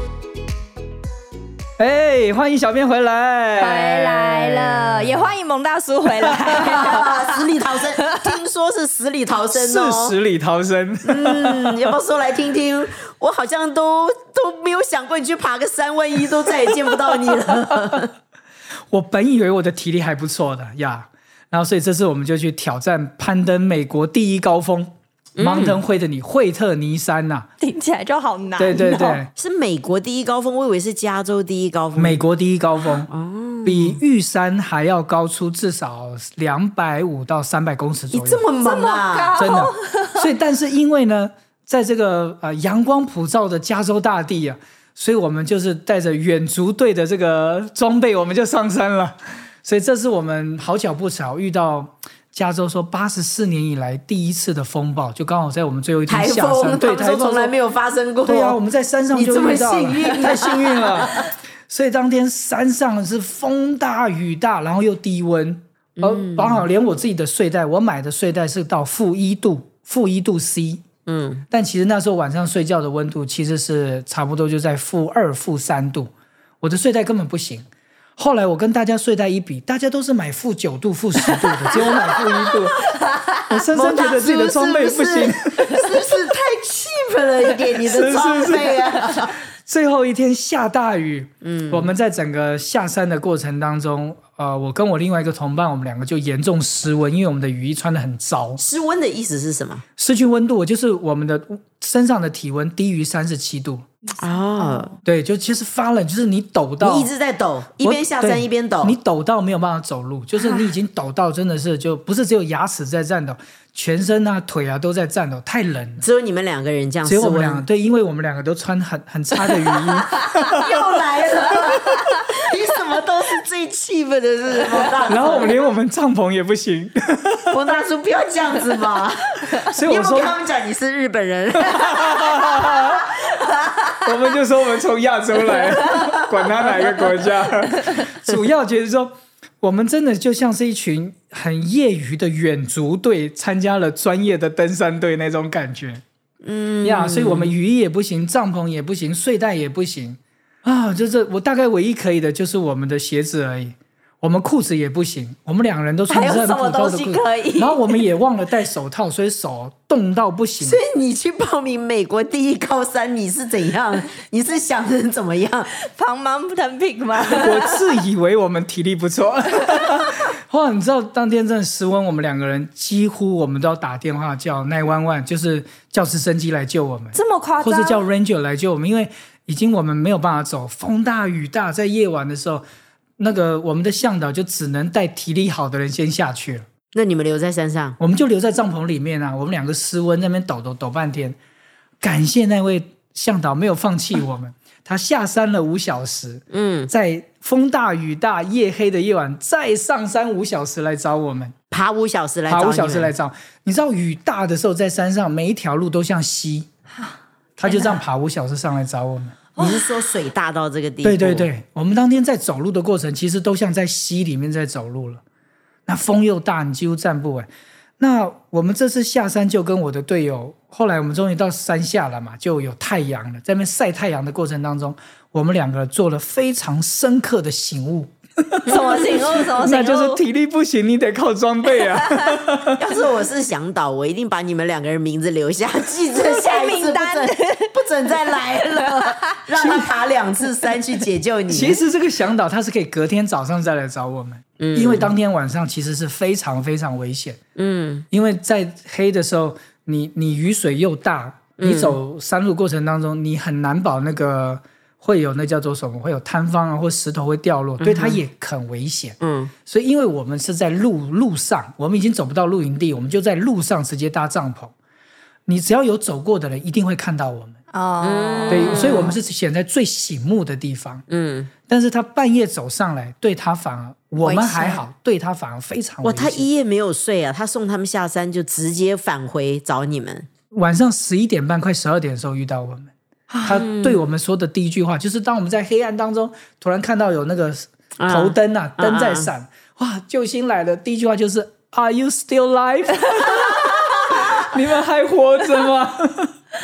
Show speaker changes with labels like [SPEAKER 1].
[SPEAKER 1] 哎，欢迎小编回来，
[SPEAKER 2] 回来了，也欢迎蒙大叔回 来。
[SPEAKER 3] 死里逃生，听说是死里逃生
[SPEAKER 1] 是
[SPEAKER 3] 哦。
[SPEAKER 1] 死里逃生。
[SPEAKER 3] 嗯，要不要说来听听？我好像都都没有想过你去爬个三万一，都再也见不到你了。
[SPEAKER 1] 我本以为我的体力还不错的呀然后所以这次我们就去挑战攀登美国第一高峰、Mountain
[SPEAKER 2] 嗯
[SPEAKER 1] 会的你惠特尼山呐、
[SPEAKER 2] 听起来就好难、哦。
[SPEAKER 1] 对对对，
[SPEAKER 3] 是美国第一高峰，我以为是加州第一高峰。
[SPEAKER 1] 美国第一高峰，
[SPEAKER 2] 哦
[SPEAKER 1] 比玉山还要高出至少两百五到三百公尺
[SPEAKER 3] 你
[SPEAKER 1] 左右
[SPEAKER 3] 这，么猛啊！
[SPEAKER 1] 真 的。所以，但是因为呢，在这个呃阳光普照的加州大地啊，所以我们就是带着远足队的这个装备，我们就上山了。所以这是我们好巧不巧遇到加州说八十四年以来第一次的风暴，就刚好在我们最后一天
[SPEAKER 3] 台
[SPEAKER 1] 下山，
[SPEAKER 3] 风，
[SPEAKER 1] 对
[SPEAKER 3] 嗯 他
[SPEAKER 1] 台
[SPEAKER 3] 们说
[SPEAKER 1] 风
[SPEAKER 3] 从来没有发生过。
[SPEAKER 1] 对啊，我们在山上
[SPEAKER 3] 你
[SPEAKER 1] 就
[SPEAKER 3] 这么
[SPEAKER 1] 遇到了
[SPEAKER 3] 幸运啊
[SPEAKER 1] 太幸运了。 所以当天山上是风大雨大，然后又低温，
[SPEAKER 3] 嗯
[SPEAKER 1] 哦而刚好连我自己的睡袋，我买的睡袋是到负一度，负一度 C。
[SPEAKER 3] 嗯，
[SPEAKER 1] 但其实那时候晚上睡觉的温度其实是差不多就在负二、负三度，我的睡袋根本不行。后来我跟大家睡袋一比，大家都是买负九度、负十度 的，只有我买负一度。我深深觉得自己的装备不
[SPEAKER 3] 是
[SPEAKER 1] 行
[SPEAKER 3] 不。是不是太 cheap 了一 点？你的装备啊，
[SPEAKER 1] 最后一天下大雨，嗯，我们在整个下山的过程当中，呃，我跟我另外一个同伴，我们两个就严重失温，因为我们的雨衣穿的很糟，
[SPEAKER 3] 失温的意思是什么？
[SPEAKER 1] 失去温度，就是我们的身上的体温低于三十七度，
[SPEAKER 3] 哦，
[SPEAKER 1] 对，就其实发冷，就是你抖到
[SPEAKER 3] 你一直在抖，一
[SPEAKER 1] 我
[SPEAKER 3] 边下山
[SPEAKER 1] 对
[SPEAKER 3] 一边抖
[SPEAKER 1] 你。抖到没有办法走路，就是你已经抖到真的是就不是只有牙齿在颤抖，全身啊腿啊都在颤抖，太冷了。
[SPEAKER 3] 只有你们两个人这样
[SPEAKER 1] 只
[SPEAKER 3] 失
[SPEAKER 1] 有我们两个
[SPEAKER 3] 温，
[SPEAKER 1] 对，因为我们两个都穿很很差的雨 衣，
[SPEAKER 3] 又来 了。你什么都是最 cheap 的，是什么？大
[SPEAKER 1] 然后我们连我们帐篷也不行，
[SPEAKER 3] 我大叔不要这样子 嘛！
[SPEAKER 1] 所以我
[SPEAKER 3] 你有没
[SPEAKER 1] 说
[SPEAKER 3] 有跟他们讲你是日 本人？
[SPEAKER 1] 我们就说我们从亚洲 来，管他哪个国家，主要就是说，我们真的就像是一群很业余的远足队，参加了专业的登山队那种感觉。嗯呀，所以我们雨衣也不行，帐篷也不行，睡袋也不行啊，就是我大概唯一可以的就是我们的鞋子而已。我们裤子也不行，我们两个人都穿着很普
[SPEAKER 2] 还有
[SPEAKER 1] 通的
[SPEAKER 2] 什么
[SPEAKER 1] 裤
[SPEAKER 2] 东西
[SPEAKER 1] 子
[SPEAKER 2] 可以，
[SPEAKER 1] 然后我们也忘了戴手套，所以手冻到不行。
[SPEAKER 3] 所以你去报名美国第一高山，你是怎样？你是想成怎么样？
[SPEAKER 2] 旁盲藤品 吗？
[SPEAKER 1] 我自以为我们体力不错， 后来你知道当天真的失温，我们两个人几乎我们都要打电话叫9 1 1，就是叫直升机来救我们，
[SPEAKER 2] 这么夸
[SPEAKER 1] 或
[SPEAKER 2] 张？
[SPEAKER 1] 是叫 Ranger 来救我们，因为已经我们没有办法走，风大雨大，在夜晚的时候，那个我们的向导就只能带体力好的人先下去了，
[SPEAKER 3] 那你们留在山上，
[SPEAKER 1] 我们就留在帐篷里面啊，我们两个失温在那边抖抖抖半天，感谢那位向导没有放弃我们，他下山了五小时。
[SPEAKER 3] 嗯，
[SPEAKER 1] 在风大雨大、夜黑的夜晚，再上山五小时来找我们，
[SPEAKER 3] 爬五小时来找
[SPEAKER 1] 爬
[SPEAKER 3] 你
[SPEAKER 1] 五
[SPEAKER 3] 们
[SPEAKER 1] 小时来找。你知道雨大的时候，在山上每一条路都像溪，他就这样爬五小时上来找我们。
[SPEAKER 3] 你是说水大到这个地步？
[SPEAKER 1] 对对，对，我们当天在走路的过程，其实都像在溪里面在走路了。那风又大，你几乎站不稳。那我们这次下山就跟我的队友，后来我们终于到山下了嘛，就有太阳了。在那边晒太阳的过程当中，我们两个做了非常深刻的醒悟。
[SPEAKER 2] 什么醒悟？什么醒
[SPEAKER 1] 那
[SPEAKER 2] 悟？
[SPEAKER 1] 就是体力不行，你得靠装备啊。
[SPEAKER 3] 要是我是向导，我一定把你们两个人名字留下，记着下一次不
[SPEAKER 2] 名单
[SPEAKER 3] 准 不准再来了，让他爬两次山去解救你。
[SPEAKER 1] 其实这个向导他是可以隔天早上再来找我们，因为当天晚上其实是非常非常危险，
[SPEAKER 3] 嗯，
[SPEAKER 1] 因为在黑的时候，你你雨水又大，
[SPEAKER 3] 嗯
[SPEAKER 1] 你走山路过程当中，你很难保那个会有那叫做什么，会有摊方啊或石头会掉落，对它也很危险。
[SPEAKER 3] 嗯，
[SPEAKER 1] 所以因为我们是在路路上，我们已经走不到露营地，我们就在路上直接搭帐篷。你只要有走过的人，一定会看到我们。
[SPEAKER 2] 哦，
[SPEAKER 1] 对，所以我们是显在最醒目的地方。
[SPEAKER 3] 嗯，
[SPEAKER 1] 但是他半夜走上来，对他反而我们
[SPEAKER 2] 危险
[SPEAKER 1] 还好，对他反而非常
[SPEAKER 3] 哇，
[SPEAKER 1] 危
[SPEAKER 3] 他
[SPEAKER 1] 险。
[SPEAKER 3] 一夜没有睡啊，他送他们下山就直接返回找你们。
[SPEAKER 1] 晚上十一点半快十二点的时候遇到我们，
[SPEAKER 3] 啊
[SPEAKER 1] 他对我们说的第一句话就是：当我们在黑暗当中突然看到有那个
[SPEAKER 3] 啊
[SPEAKER 1] 头灯啊，
[SPEAKER 3] 啊
[SPEAKER 1] 灯在闪，哇，救星来了！第一句话就是 Are you still alive？你们还活着吗？